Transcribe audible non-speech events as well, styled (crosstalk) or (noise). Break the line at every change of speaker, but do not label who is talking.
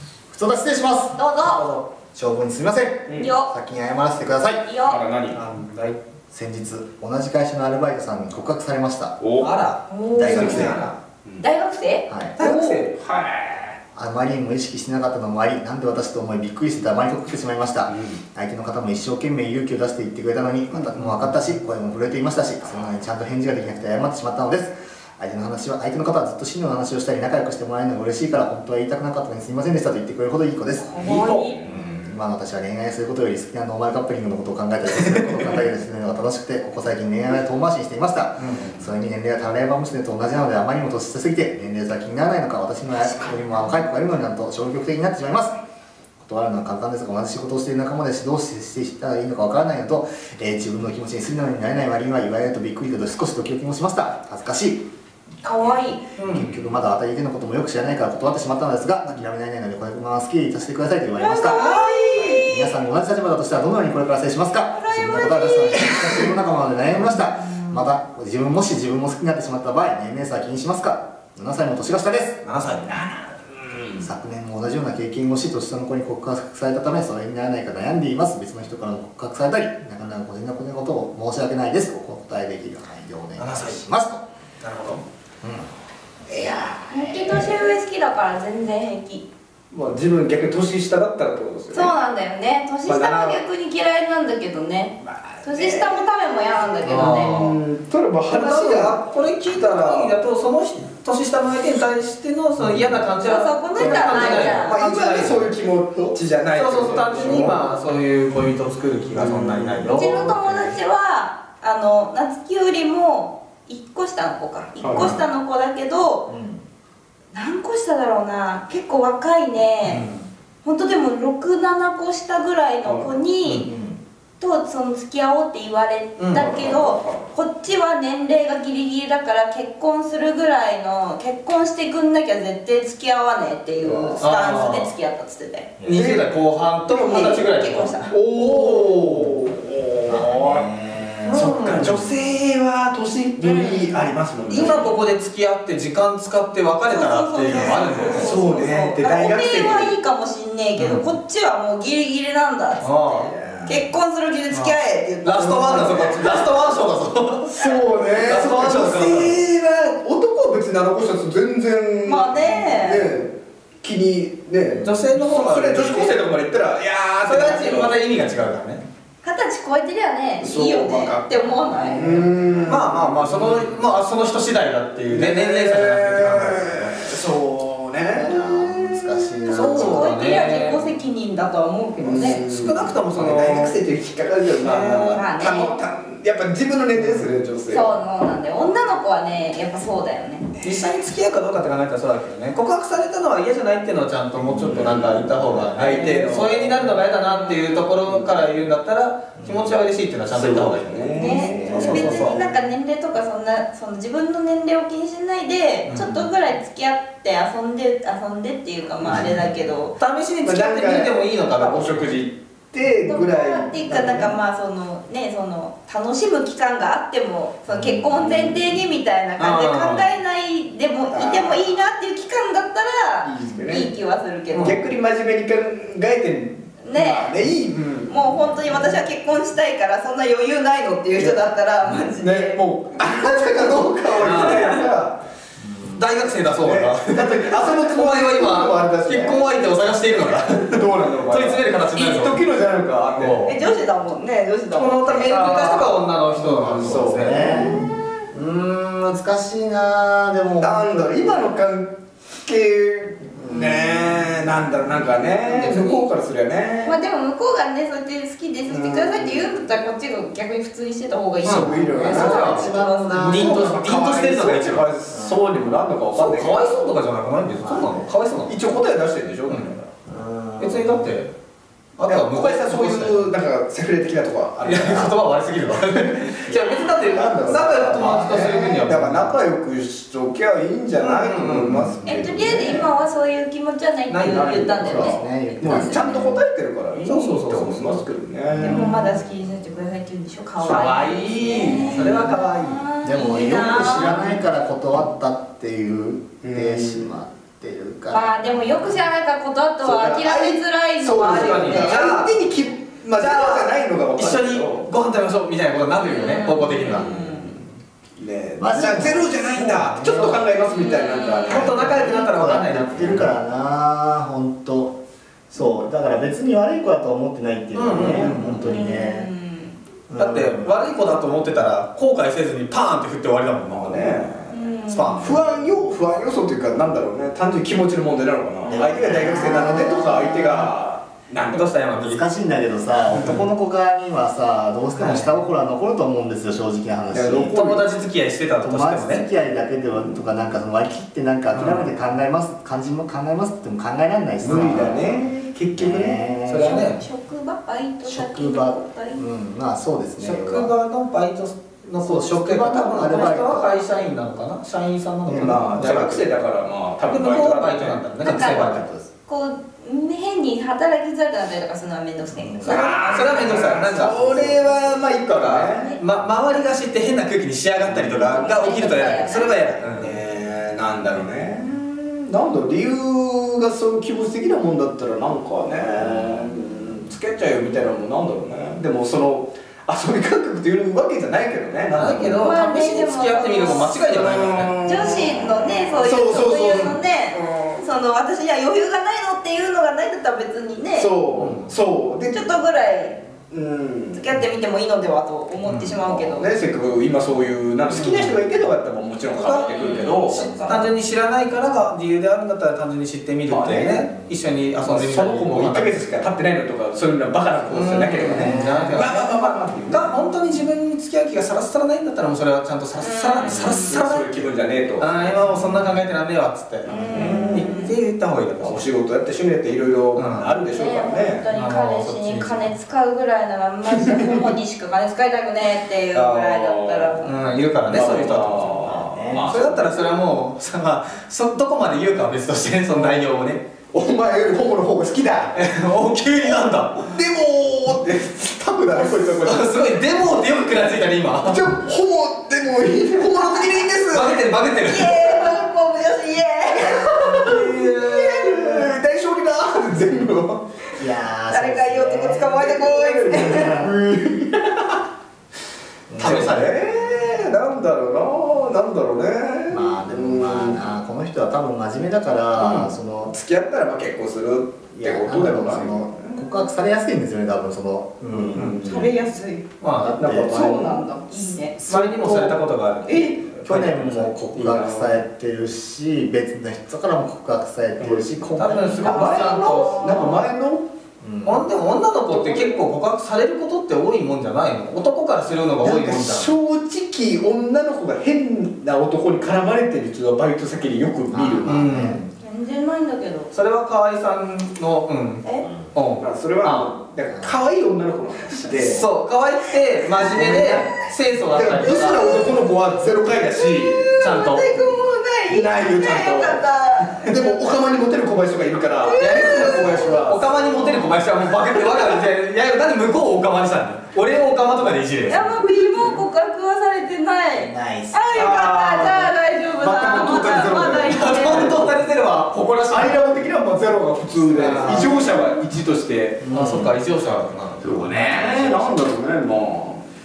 普通歌失礼します。
どうぞ。
長文すみません。
いいよ。
先に謝らせてください。
いいよ。
あら何？
先日同じ会社のアルバイトさんに告白されました。
お。
あら。
大学生？
大学生？
はい。
大学生。
はい
あまりにも意識してなかったのもありなんで私と思いびっくりして黙りこくってしまいました、相手の方も一生懸命勇気を出して言ってくれたのにまたもう分かったし声も震えていましたしそれなのにちゃんと返事ができなくて謝ってしまったのです。相手の話は相手の方はずっと真の話をしたり仲良くしてもらえるのが嬉しいから本当は言いたくなかったのにすみませんでしたと言ってくれるほどいい子です。
い。い
うん今の私は恋愛することより好きなノーマルカップリングのことを考えたりすることを考えたりするのが楽しくて (laughs) ここ最近恋愛は遠回しにしていました、それに年齢はタラヤバ娘と同じなのであまりにも年下すぎて年齢差が気にならないのか私のよりも若い子がいるのになんと消極的になってしまいます。断るのは簡単ですが同じ仕事をしている仲間で指導していったらいいのかわからないのと、えー自分の気持ちに素直になれない割には言われるとびっくりと少しドキドキもしました。恥ずかしい
かわい。い
結局まだ当たり手のこともよく知らないから断ってしまったのですが諦めないのでこれまま好きにさせてくださいと言われました
かわいい
皆さんも同じ立場だとしたらどのようにこれから接しますか自分の答えを出すのに自分の仲間まで悩みましたまた自分もし自分も好きになってしまった場合年齢差は気にしますか7歳も年が下です
7歳
昨年も同じような経験をし年下の子に告白されたためそれにならないか悩んでいます別の人からも告白されたりなかなか個人のことを申し訳ないですお答えできる範囲でお願いします
なるほど
いや
本当に年上好きだから全然平気。
まあ自分逆に年下だったらってことですよね。
そうなんだよね。年下も逆に嫌いなんだけどね。年下もためも嫌なんだけどね。
うん。ただまあ話
話
が
がこれ聞いた限りだとその年下の相手に対してのその嫌な感じは
そうそうこの人はないじゃん
まあ今ねそういう気持ちじゃない。
そうそう単純に今そういう恋人を作る気がそんなにないよ
うちの友達はあの夏希よりも1個下の子か。1個下の子だけど
うん
何個下だろうな。結構若いね、ほん。とでも67個下ぐらいの子に、とその付き合おうって言われたけど、こっちは年齢がギリギリだから結婚するぐらいの結婚してくんなきゃ絶対付き合わねえっていうスタンスで付き合ったっつってて。
20代後半とも二十歳ぐらい
結婚した。
おお
ね
そっか女性は年よりありますもんね。
今ここで付き合って時間使って別れたらっていうのもあるんだよね。
そうね。で大学生
はいいかもしんねえけど、こっちはもうギリギリなんだ。っって結婚する気で付き合えって言った
ラストワンだぞこっち。ラストワンショーだぞ。
そうね。
ラストワンショー
女
だから
性は男は別に残したと全然
まあね。
ね気にね。
女性の方が
それ女子高生とかまで行ったらいやー
それはまた意味が違うからね
二十歳超えてりゃね。いいよね。って思わない、
まあまあまあそのまあその人次第だっていうね年齢差じゃなくて
そうね。
難しいな。
そう
二十歳超えてりゃ自己責任だとは思うけどね、
少なくともその
大学生という引っかかるけどまあまあまあ。
まあね。
たのたやっぱ自分の年齢ですよね女性。
そうなんだよ。女の子はねやっぱそうだよね。
実際に付き合うかどうかって考えたらそうだけどね告白されたのは嫌じゃないっていうのはちゃんともうちょっとなんか言った方が
相手の
疎遠になるのが嫌だなっていうところから言うんだったら気持ちは嬉しいっていうのはちゃんと言った方がいいよね。
ね、
そうそうそう。
別になんか年齢とかそんなその自分の年齢を気にしないで、
うん。
ちょっとぐらい付き合って遊んで遊んでっていうかまああれだけど、
試しに付き合ってみてもいいのかな
お食事。行って
と
ぐらい
かっていうかなんかまあそのねその楽しむ期間があってもその結婚前提にみたいな感じで考えないでもいてもいいなっていう期間だったら
いい
気はするけど、
逆に真面目に考えて
ね
まあね。いい、うん
もう本当に私は結婚したいからそんな余裕ないのっていう人だったらマジで、
ねもうあなたかどうかは言ってないから
大学生だそうだか
ね。だって
は今結婚相手を探しているのか。
どうなの
問い詰める形になる
時のじゃないかって。
お
え女子だもんね女子だ
こ
もん
のメールくれた人が女の人なんです
そう
ね。
ね。うーん難しいなでも。
なんだろう今の関係。ねえなんだろうなんかね。向こうからすりゃね。
まあでも向こうがねそうやって好きですしてくださいって言うんだったらこっちが逆に普通にしてた方がいい
そういいのよね
そうだ
一番な。
凛としてるのが一番。
そうにもなんのかわかんない
かわいそうとかじゃなくないんですそうなの。かわいそうなの。
一応答え出してるんでしょ、
うん
うん。
別にだってあと
いや
は
小林さんそういうなんかセフレ的なとこある
いや言葉悪すぎるわ。(laughs) じゃあ別にだって
なんだろう。
仲良く友達とする分には。
だから仲良くしときゃいいんじゃないと思いますけど
えとりあえず今はそういう気持ちはないって言言ったんだよね。
ね言ってます
もうちゃんと答えてるからいいと
そうそうそう
思いますけどね。
でもまだ好きにさせてくださいって言うんでしょ。か
かわいい。それはかわい。い
でもよく
いいな
知らないから断ったって言ってしまってるから。
まあでもよく知らないから断ったは諦めづらいのはあるよね。
相手にきまあ
じゃあ
じゃないのが分
一緒にご飯食べましょうみたいなことになるよね方向的には。
ね
まあ
じゃあゼロじゃないんだ。ちょっと考えますみたいななんか
もっと仲良くなったら分かんないな
言ってるからな本当。そう。だから別に悪い子だとは思ってないっていうかね、
うん。うん
本当にね、
だって悪い子だと思ってたら後悔せずにパーンって振って終わりだもんなんかね。
ね
うん
スパン
不安よ不安要素というかなんだろうね。単純に気持ちの問題なのかな。
ね。
相手が大学生なのでとか相手がなん
ど
か
うした
難しいんだけどさ男の子側にはさどうしても下心は残ると思うんですよ正直な話。
友達付き合いしてたとして
友
もね。
達付き合いだけではとかなんかその割り切ってなんか諦めて考えます、感じも考えますって言っても考えられないしさ。
無理だね。結局ね。
ね。
それはね。
職場バイト先の
職場。うん。まあそうですね。
職場のバイトの
そう職場の
多分
アルバイト。
この人は会社員なのかな？社員さんなのかな、
まあ大学生。だからまあ多分
で向こうはバイトなんだろうね学生バイト
こう変に働きづらくなったりとかするのは面倒くさい
それは面倒くさい。なんか
それはまあ一個
とか
だね、
ま、周りが知って変な空気に仕上がったりとかが起きると嫌だ。それは嫌だ、うん。
ねなんだろうね。なんだろう。理由がそういう気持ち的なもんだったらなんかねうん付き合っちゃうよみたいなのもなんだろうね。でもその遊び感覚というわけじゃないけどね。
だけど試しに付き合ってみるのも間違いではないからね
女子のねそういう
そうそう
のねその私には余裕がないのっていうのがないんだったら別にね。
そう。そう。で
ちょっとぐらい
うん。
付き合ってみてもいいのではと思ってしまうけど、
ね、せっかく今そういうなんか好きな人がいてとかだったらもちろん変わってくるけど、
単純に知らないからが理由であるんだったら単純に知ってみるっていうね,、
まあね。
一緒に遊んでみ
そ
たり
の子も1ヶ月しか経ってないのとかそういうのはバカなことじゃなければね。
うん。
あまあま
が本当に自分に付き合う気がさらさらないんだったらもうそれはちゃんとさらさらさらさら
そういう気分じゃねえと。
ああ今もうそんな考えてらんねえわっつって。言って言った方がいいだろ
お仕事やって趣味やっていろいろあるでしょうからね。
本当に彼氏に金使うぐらいならマジでホモにしか金使いたくねえっていうぐらいだったら。
うんいるからねそういう人だと思う
まあ
それだったらそれはもうさまあそどこまで言うかは別としてねその内容をね。
お前よりホモの方が好きだ。(laughs)
お急になんだ。
でもーってタフだねこいつはこいつ
すごいデモってよく食らいついたね今。
じゃあホモでもいいホモの国でいいんです。
バグってるバグってる
ないけど試され
え、なんだろうな。なんだろうね。
まあでもまあこの人は多分真面目だから、うん、その
付き合ったらまあ結婚するってことだろうな
告白されやすいんですよね多分その、うん。
うん、されやすい。
まあ
だって
そうなんだ。いいね。
前にもされたことがある。
え？
去年も告白されてるし別の人からも告白されてるし、うん、
多分すごい。
前の？なんか前の？
うん。
でも女の子って結構告白されることって多いもんじゃないの？男からするのが多いもんじゃん。
なんか正直女の子が変な男に絡まれてる人はバイト先でよく見る
全然ないんだけど。
それは河合さんのうん。
え？
うん。
まあそれはだから可愛い女の子の話で。
そう可愛くて真面目で清楚だ
だか。らブスな
ったりとか
男の子はゼロ回だし。
ちゃんと
い
ないよちゃんと。でもオカマにモテる小林とかいるからやりすぎな小林は。
オカマにモテる小林はもうバカってわかるいやなんで向こうをオカマにしたんだよ。俺をオカマとかでいじる。
いや告白はされてない。
ナイス。
あよかった。じゃあ大丈夫だ。
全くトータルゼロ
まだいいね
トータルゼロは誇らしい。
アイラブ的にはもうゼロが普通で異常者は1として。
あそっか異常者だ。な
そうね。なんだろうねま